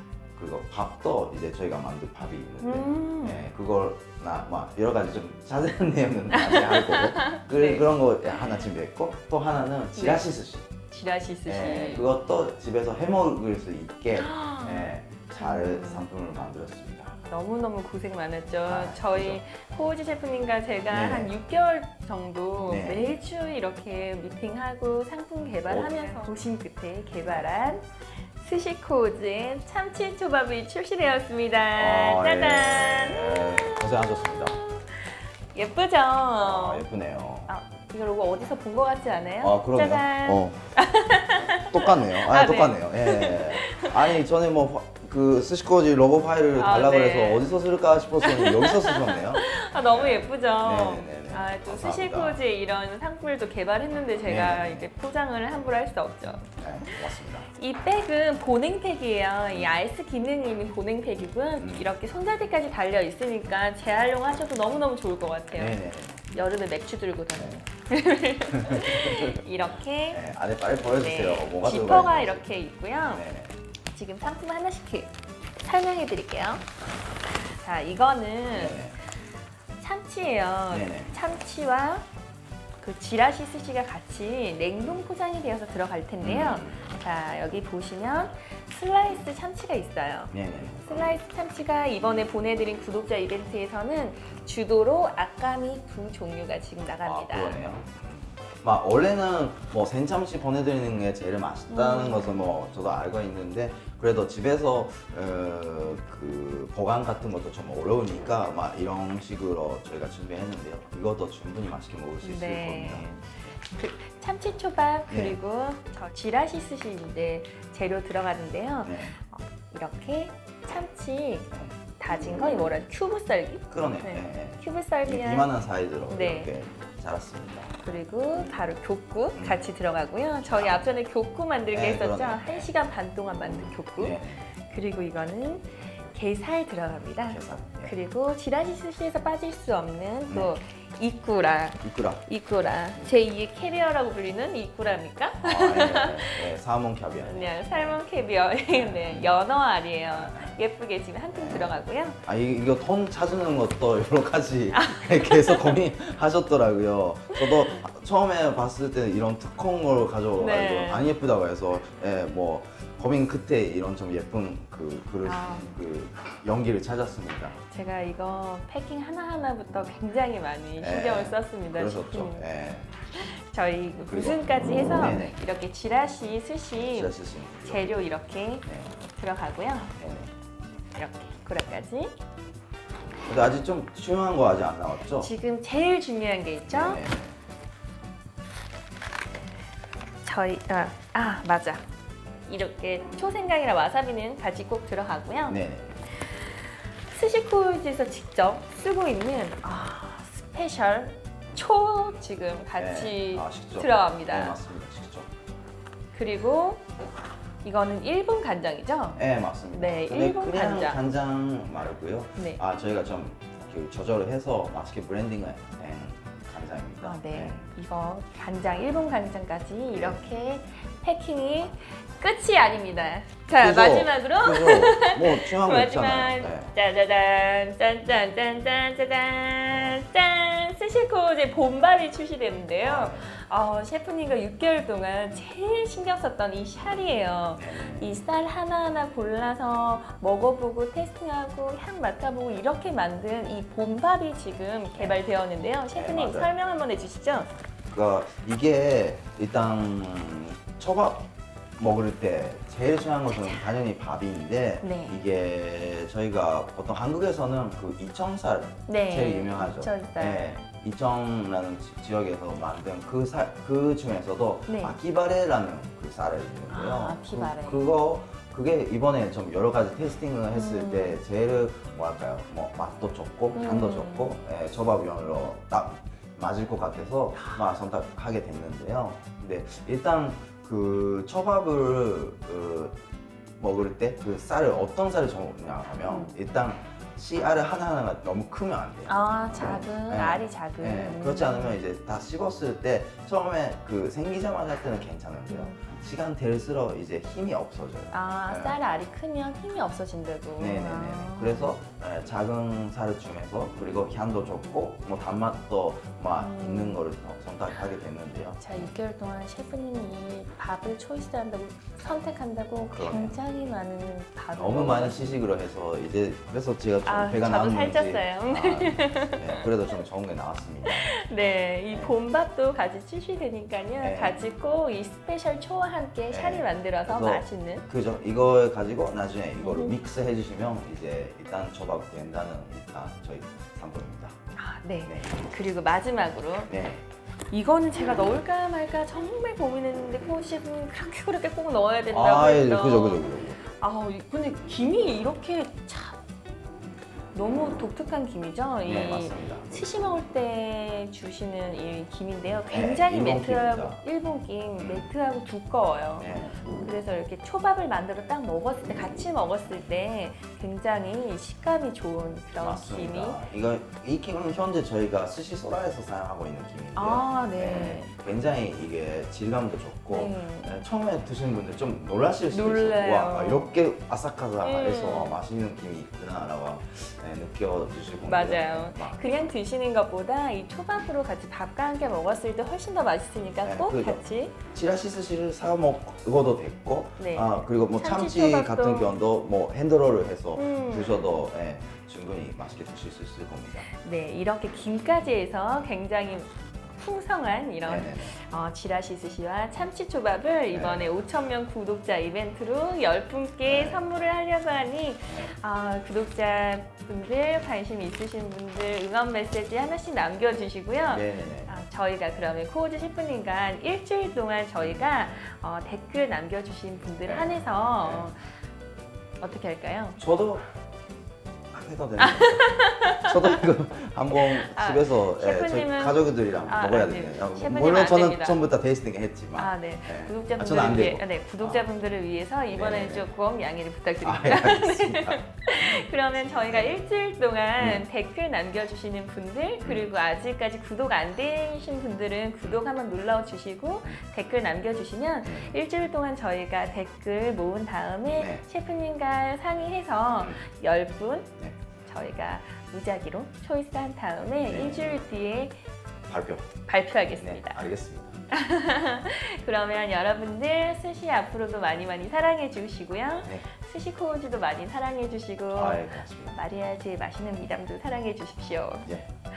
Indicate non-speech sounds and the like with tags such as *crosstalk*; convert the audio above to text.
그리고 밥도 이제 저희가 만든 밥이 있는데 음. 예, 그걸나 뭐 여러 가지 좀 자세한 *laughs* 내용은 나중에 할 거고 그, 네. 그런 거 하나 준비했고 또 하나는 지라시 스시. 지라시 스시. 예, 그것도 집에서 해 먹을 수 있게 아. *gasps* 예, 잘 음. 상품을 만들었습니다. 너무너무 고생 많았죠. 아, 저희 호우지 셰프님과 제가 네. 한 6개월 정도 네. 매주 이렇게 미팅하고 상품 개발하면서 고심 끝에 개발한 스시코즈의 참치 초밥이 출시되었습니다. 아, 짜잔! 예, 예, 고생하셨습니다. 예쁘죠? 아, 예쁘네요. 아, 이거 로고 어디서 본 것 같지 않아요? 아, 그러네요. 짜잔! 어. 똑같네요. 아, 아, 네. 똑같네요. 예. 아니, 전에 뭐, 그 스시코지 로고 파일을 아, 달라고 네. 해서 어디서 쓸까 싶었었는데 여기서 쓰셨네요. 아, 너무 예쁘죠? 네네네네. 아, 또. 스시코즈 이런 상품을 또 개발했는데 제가. 이렇게 포장을 함부로 할 수 없죠. 네, 고맙습니다. 이 백은 보냉팩이에요. 이 아이스 기능이 있는 보냉팩이고요. 음. 이렇게 손잡이까지 달려 있으니까 재활용하셔도 너무너무 좋을 것 같아요. 네네. 여름에 맥주 들고 다니는. *laughs* 이렇게 네, 안에 빨리 보여주세요. 네, 지퍼가. 이렇게 있고요. 네네. 지금 상품 하나씩 설명해 드릴게요. 자, 이거는 네네. 참치예요. 네네. 참치와 그 지라시 스시가 같이 냉동 포장이 되어서 들어갈 텐데요. 음. 자, 여기 보시면 슬라이스 참치가 있어요. 네네. 슬라이스 참치가 이번에 보내드린 구독자 이벤트에서는 주도로 아까미 두 종류가 지금 나갑니다. 아. 막 원래는 뭐 생참치 보내드리는 게 제일 맛있다는 음. 것은 뭐 저도 알고 있는데 그래도 집에서 어, 그 보관 같은 것도 좀 어려우니까 막 이런 식으로 저희가 준비했는데요. 이것도 충분히 맛있게 먹을 수 있을 겁니다. 그 참치 초밥 네. 그리고 저 지라시 스시인데 재료 들어가는데요. 네. 이렇게 참치 다진 거 이거라 큐브 썰기. 그러네. 네. 네. 네. 큐브 이- 썰기랑 이만한 사이즈로 네. 이렇게 자랐습니다. 그리고 바로 교구 음. 같이 들어가고요. 저희 앞전에 교구 만들기 네, 했었죠. 그러네요. 한 시간 반 동안 만든 교구. 네. 그리고 이거는 게살 들어갑니다. 계산. 네. 그리고 지라시 스시에서 빠질 수 없는 또 이꾸라. 이끌어. 이꾸라. 제2의 캐비어라고 불리는 이꾸라입니까? 아, 네, 네, 네. 사몬 캬비아. 그냥 살몬 캐비어. *laughs* *laughs* 네, 연어 알이에요. 예쁘게 지금 한 통 들어가고요. 아 이, 이거 톤 찾는 것도 *laughs* 여러 가지 계속 고민하셨더라고요. 저도 처음에 봤을 때 이런 특홍을 가져와가지고 네. 안 예쁘다고 해서 예, 뭐 고민 끝에 이런 좀 예쁜 그 그릇 아. 그 연기를 찾았습니다. 제가 이거 패킹 하나하나부터 굉장히 많이 네. 신경을 썼습니다. 그러셨죠. 셰프님. 예. 저희 무슨까지 해서 네네. 이렇게 지라시 스시 쓰신 재료 이렇게 네. 들어가고요. 네. 이렇게 구라까지. 근데 아직 좀 중요한 거 아직 안 나왔죠? 지금 제일 중요한 게 있죠. 네. 저희 아, 아 맞아. 이렇게 초생강이랑 와사비는 같이 꼭 들어가고요. 네. 네. 스시코즈에서 직접 쓰고 있는 아, 스페셜 초 지금 같이 네. 아. 들어갑니다. 네, 맞습니다. 식초. 그리고 이거는 일본 간장이죠? 네, 맞습니다. 네, 일본 간장. 간장 말고요. 네. 아 저희가 좀그 조절을 해서 맛있게 브랜딩을 한 간장입니다. 아, 네. 이거 간장, 일본 간장까지 이렇게 패킹이 끝이 아닙니다. 자, 그죠? 마지막으로 그죠? 뭐 *laughs* 마지막 있잖아요. 네. 짜자잔 짠짠짠짠 짜잔 짠 스시코즈의 본밥이 출시되는데요. 어, 셰프님과 6개월 동안 제일 신경 썼던 이 샬이에요. 네. 이쌀 하나하나 골라서 먹어보고 테스팅하고 향 맡아보고 이렇게 만든 이 본밥이 지금 개발되었는데요. 셰프님 맞아요. 설명 한번 해주시죠. 그러니까 이게 일단 초밥 먹을 때 제일 중요한 것은 당연히 밥인데 네. 이게 저희가 보통 한국에서는 그 이청살 네. 제일 유명하죠. 이청살. 네, 이청라는 지- 지역에서 만든 그 살, 그 중에서도 네. 아키바레라는 그 쌀을 있는데요. 아, 아키바레. 그, 그거 그게 이번에 좀 여러 가지 테스팅을 했을 음. 때 제일 뭐랄까요, 뭐 맛도 좋고 향도 음. 좋고 예, 초밥용으로 딱 맞을 것 같아서 막 선택하게 됐는데요. 근데 일단 그 초밥을 그 먹을 때 그 쌀을 어떤 쌀을 정하냐 하면 음. 일단 씨알을 하나하나가 너무 크면 안 돼요. 아 작은 네. 알이 작은. 네, 그렇지 않으면 이제 다 씹었을 때 처음에 그 생기자마자 할 때는 괜찮은데요. 시간 될수록 이제 힘이 없어져요. 아, 네. 쌀 알이 크면 힘이 없어진다고. 네네네. 아. 그래서 에, 작은 쌀을 주면서 그리고 향도 좋고 뭐 단맛도 막 음. 있는 거를 더 선택하게 됐는데요. 자, 6개월 동안 셰프님이 밥을 초이스한다고 선택한다고 그러네요. 굉장히 많은 밥을 너무 많은 시식으로 해서 이제 그래서 제가 좀 아, 배가 저도 나왔는지 살쪘어요. 아, 네, 그래도 좀 좋은 게 나왔습니다. *laughs* 네, 이 봄밥도 같이 출시되니까요. 네. 꼭이 스페셜 초와 함께 네. 샤리 만들어서 그래서 맛있는. 그죠? 이거 가지고 나중에 이거를 음. 믹스 해 주시면 이제 일단 초밥 된다는 일단 저희 상품입니다. 아, 네. 네. 그리고 마지막으로 네. 이거는 제가 넣을까 말까 정말 고민했는데 코 셰프님 그렇게 그렇게 꼭 넣어야 된다고 아, 예, 그죠, 그죠, 그죠. 아, 근데 김이 이렇게 참 너무 독특한 김이죠. 네, 이 맞습니다. 스시 먹을 때 주시는 이 김인데요. 굉장히 네, 매트하고. 일본 김 매트하고 두꺼워요. 네. 그래서 이렇게 초밥을 만들어 딱 먹었을 때 같이 먹었을 때 굉장히 식감이 좋은 그런 김이 맞습니다. 이거 이 김은 현재 저희가 스시 소라에서 사용하고 있는 김인데요. 아, 네. 굉장히 이게 질감도 좋고 네. 네, 처음에 드시는 분들 좀 놀라실 수도. 있어요. 와 이렇게 아삭아삭해서 음. 맛있는 김이 있구나라고 네, 느껴주실 분들 맞아요. 막 그냥 드시는 것보다 이 초밥으로 같이 밥과 함께 먹었을 때 훨씬 더 맛있으니까 네, 꼭 그죠. 같이 치라시 스시를 사 먹어도 됐고 네. 아 그리고 뭐 참치 참치. 같은 경우도 뭐 핸드롤을 해서 음. 드셔도 예, 충분히 맛있게 드실 수 있을 겁니다. 네 이렇게 김까지 해서 굉장히 풍성한 이런 네네네. 어, 지라시 스시와 참치 초밥을 이번에 5천 명 구독자 이벤트로 10분께 네. 선물을 하려고 하니 아, 구독자분들 관심 있으신 분들 응원 메시지 하나씩 남겨주시고요. 네네네. 아, 저희가 그러면 코우즈 셰프님과 일주일 동안 저희가 어, 댓글 남겨주신 분들 네. 한해서 어, 어떻게 할까요? 저도 안 해도 되는 *laughs* 저도 이거 한번 아, 집에서 예, 저희 셰프님은- 가족들이랑 아, 먹어야. 돼요. 셰프님은 물론 안 저는 됩니다. 전부터 테이스팅 했지만 아, 네. 예. 아, 저는 구독자분들을 안 위해, 되고. 네, 구독자분들을 위해서 이번에는 네네네. 조금 양해를 아, 부탁드립니다. 예, 알겠습니다. *laughs* 그러면 저희가 일주일 동안 음. 댓글 남겨주시는 분들 그리고 아직까지 구독 안 되신 분들은 구독 한번 눌러 주시고 댓글 남겨주시면 음. 일주일 동안 저희가 댓글 모은 다음에 네. 셰프님과 상의해서 10분 네. 저희가 무작위로 초이스한 다음에 네. 일주일 뒤에 발표. 네, 발표하겠습니다. 알겠습니다. *laughs* 그러면 여러분들 스시 앞으로도 많이 많이 사랑해 주시고요. 네. 스시 코우즈도 많이 사랑해 주시고 아, 예, 고맙습니다. 마리아즈의 맛있는 미담도 사랑해 주십시오. 예.